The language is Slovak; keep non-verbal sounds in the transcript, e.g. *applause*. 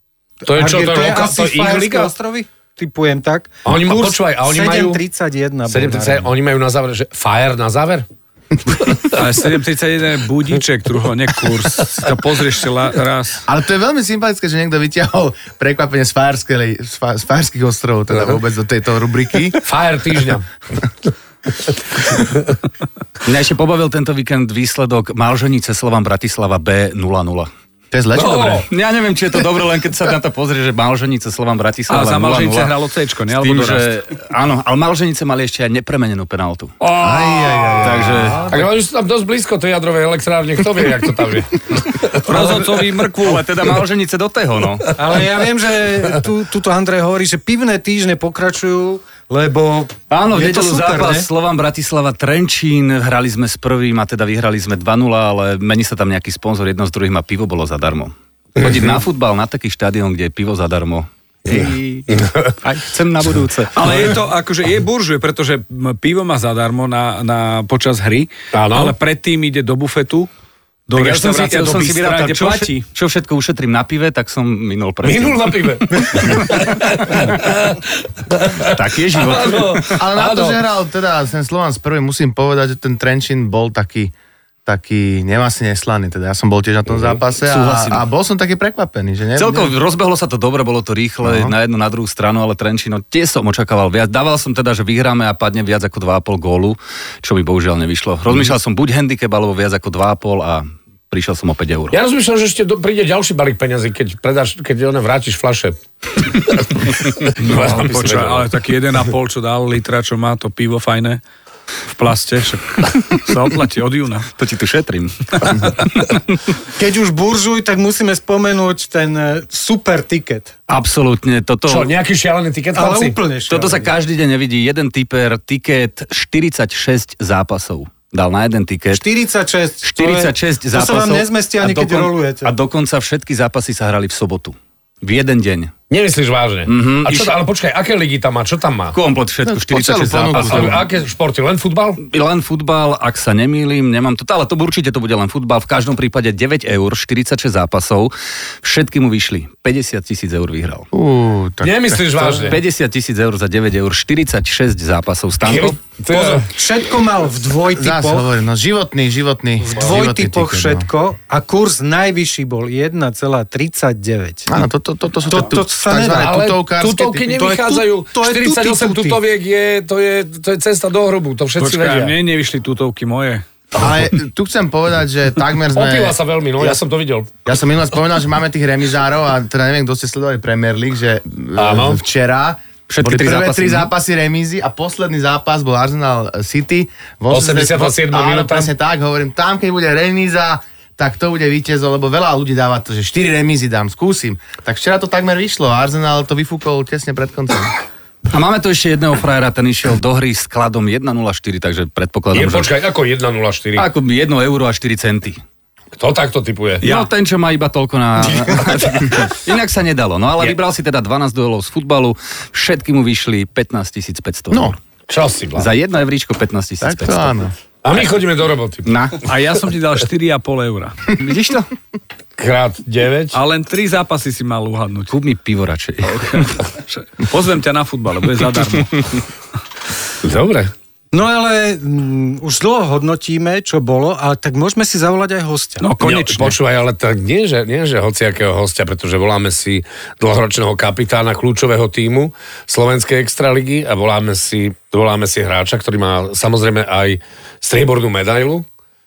To je čo, to je, loka- asi to je ich Fajerské liga? ostrovy? Typujem tak. A oni ma- počúvaj, a oni majú- 7,31. bol 7.30, na oni majú na záver, že fire na záver? *laughs* Ale 7.31 je budíček, druhého nekurs. Si to pozrieš ešte la- raz. Ale to je veľmi sympatické, že niekto vyťahol prekvapenie z, Fajerskej, z, Fa- z Fajerských ostrovov, teda vôbec do tejto rubriky. Fire týždňa. Mňa ešte pobavil tento víkend výsledok Malženice Slovan Bratislava B0-0. To je zle, čo No. dobre. Ja neviem, či je to dobre, len keď sa na to pozrie, že Malženice Slovan A Bratislava 0-0. za Malženice hralo Cčko, S ne? Alebo tým, dorast. že, áno, ale Malženice mali ešte aj nepremenenú penaltu. Aj, aj, aj. Takže Tak ale už sú tam dosť blízko tej jadrovej elektrárne, kto vie, jak to tam je. Rozhodcovi mrkvu. ale teda Malženice do toho, *laughs* no. Ale ja viem, že tu, tuto Andrej hovorí, že pivné týždne pokračujú, lebo Áno, v je to nedelu super, zápas ne? Slovan Bratislava Trenčín, hrali sme s prvým a teda vyhrali sme 2-0, ale mení sa tam nejaký sponzor jedno s druhým a pivo bolo zadarmo. Chodiť na futbal, na taký štadión, kde je pivo zadarmo, Hej. Aj chcem na budúce. Ale je to, akože je buržuje, pretože m, pivo má zadarmo na, na počas hry, Áno. ale predtým ide do bufetu, Tak do ja som si- reštaurácie, ja do som si bystra, Vyrátam, kde čo, platí. vše- čo všetko ušetrím na pive, tak som minul predtým. Minul na pive. Taký je život. No, Ale na to, že hral teda ten Slovan z prvý, musím povedať, že ten Trenčín bol taký taký nemasi neslaný, teda ja som bol tiež na Mhm. tom zápase Súhlasím. a, a bol som taký prekvapený, že ne, Celkovo rozbehlo sa to dobre, bolo to rýchle no. na jednu, na druhú stranu, ale Trenčín, no tie som očakával viac. Dával som teda, že vyhráme a padne viac ako 2,5 gólu, čo mi bohužiaľ nevyšlo. Rozmýšľal som buď handicap, alebo viac ako 2,5 a prišiel som o 5 eur. Ja rozmýšľam, že ešte do, príde ďalší balík peňazí, keď, predáš, keď ona vrátiš flaše. No, Ja by som počuj, vedel. ale taký 1,5, čo dal litra, čo má to pivo fajné v plaste, však sa oplatí od júna. To ti tu šetrím. Keď už buržuj, tak musíme spomenúť ten e, super tiket. Absolútne, toto... Čo, No. nejaký šialený tiket? Ale chlapci? úplne šialený. Toto sa každý deň nevidí. Jeden typer, tiket, 46 zápasov. Dal na jeden tiket. 46. to je- 46 To sa zápasov. vám nezmestí ani, a keď rolujete. A dokonca všetky zápasy sa hrali v sobotu. V jeden deň. Nemyslíš vážne? Mm-hmm, a čo, tam- ale počkaj, aké ligy tam má? Čo tam má? Komplet všetko, No, po celú 46 ponuku. A, zápasov. a, aké športy? Len futbal? Len futbal, ak sa nemýlim, nemám to, ale to určite to bude len futbal. V každom prípade 9 eur, 46 zápasov, všetky mu vyšli. 50 tisíc eur vyhral. Ú, tak, Nemyslíš vážne? 50 tisíc eur za 9 eur, 46 zápasov. Stanko? To je- Všetko mal v Zás dvojtypoch. hovorím, no životný, životný. V životný dvojtypoch tiket, no. všetko a kurz najvyšší bol 1,39. no. Áno, toto to, to, to sú To- to tie tu, sa tzv. nedá. Ale tutovkárske tutovky typy. to je nevychádzajú. tu- to je tuti, 48 tuti. tutoviek je, to je, to je cesta do hrobu, to všetci vedia. Počkaj, mne nevyšli tutovky moje. Ale tu chcem povedať, že takmer sme... Opila sa veľmi, no ja, som to videl. Ja som minulé spomínal, že máme tých remizárov a teda neviem, kto ste sledovali Premier League, že e, Áno. včera Všetky boli tri prvé zápasy, tri mhm. zápasy remízy a posledný zápas bol Arsenal e, City. V 87. Áno, minúta. presne tak, hovorím, tam keď bude remíza, tak to bude víťaz, lebo veľa ľudí dáva to, že 4 remízy dám, skúsim. Tak včera to takmer vyšlo a Arsenal to vyfúkol tesne pred *laughs* koncom. A máme tu ešte jedného frajera, ten išiel do hry s skladom 1,04, takže Je, predpokladám, že... počkaj, ako 1.04. Ako 1 euro a 4 centy. Kto takto typuje? Ja. No ten, čo má iba toľko na... *laughs* Inak sa nedalo. No ale Je. vybral si teda 12 duelov z futbalu, všetky mu vyšli 15 500 No, eur. Čo si blá? Za jedno evríčko 15 tak to 500. áno. A my chodíme do roboty. Na. A ja som ti dal 4,5 eura. Vidíš to? Krát 9. A len 3 zápasy si mal No, uhadnúť. Kúp mi pivo radšej. Pozvem ťa na futbal, bude zadarmo. Dobre. No ale mm, už dlho hodnotíme, čo bolo, a tak môžeme si zavolať aj hostia. No konečne. No, počúvaj, ale tak nie, že, nie, že hociakého hostia, pretože voláme si dlhoročného kapitána kľúčového týmu Slovenskej extraligy a voláme si, voláme si hráča, ktorý má samozrejme aj striebornú medailu